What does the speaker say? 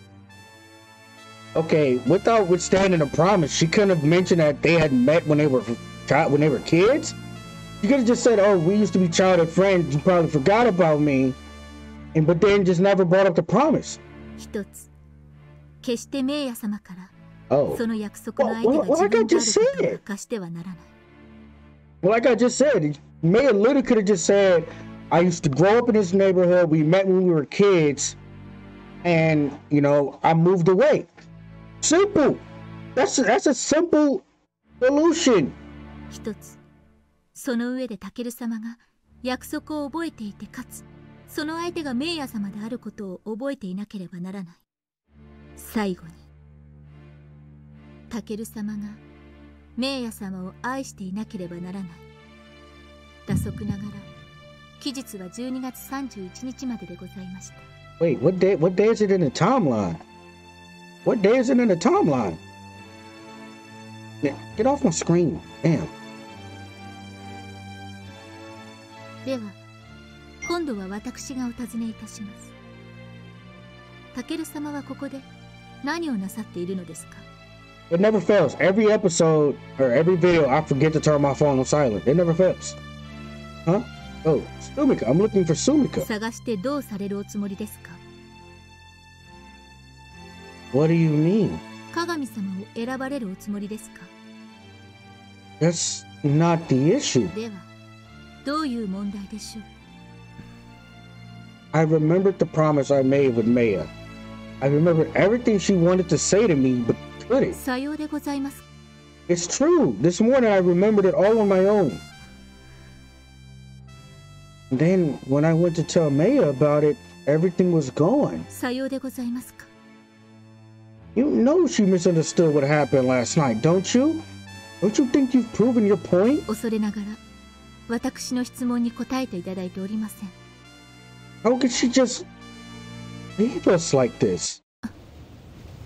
Okay, without withstanding a promise, she couldn't have mentioned that they had met when they were when they were kids. You could have just said, "Oh, we used to be childhood friends. You probably forgot about me," and but then just never brought up the promise. Oh. Well, well, like I just said. Well, like I just said, Meiya literally could have just said, I used to grow up in this neighborhood. We met when we were kids. And, you know, I moved away. Simple. That's that's a simple solution. 一つその上でタケル様が約束を覚えていてかつその相手が名也様であることを覚えていなければならない最後にタケル様が名也様を愛していなければならない打足ながら期日は12月31日まででございました Wait, what day? What day is it in the timeline? What day is it in the timeline? Now, get off my screen. Damn. では今度は私がお尋ねいたしますタケル様はここで何をなさっているのですか It never fails. Every episode or every video, I forget to turn my phone on silent. It never fails. Huh? Oh, Sumika. I'm looking for Sumika. 探してどうされるおつもりですか what do you mean? That's not the issue. I remembered the promise I made with Meiya. I remembered everything she wanted to say to me, but couldn't. It's true. This morning I remembered it all on my own. Then, when I went to tell Meiya about it, everything was gone. You know she misunderstood what happened last night, don't you? Don't you think you've proven your point? How could she just leave us like this?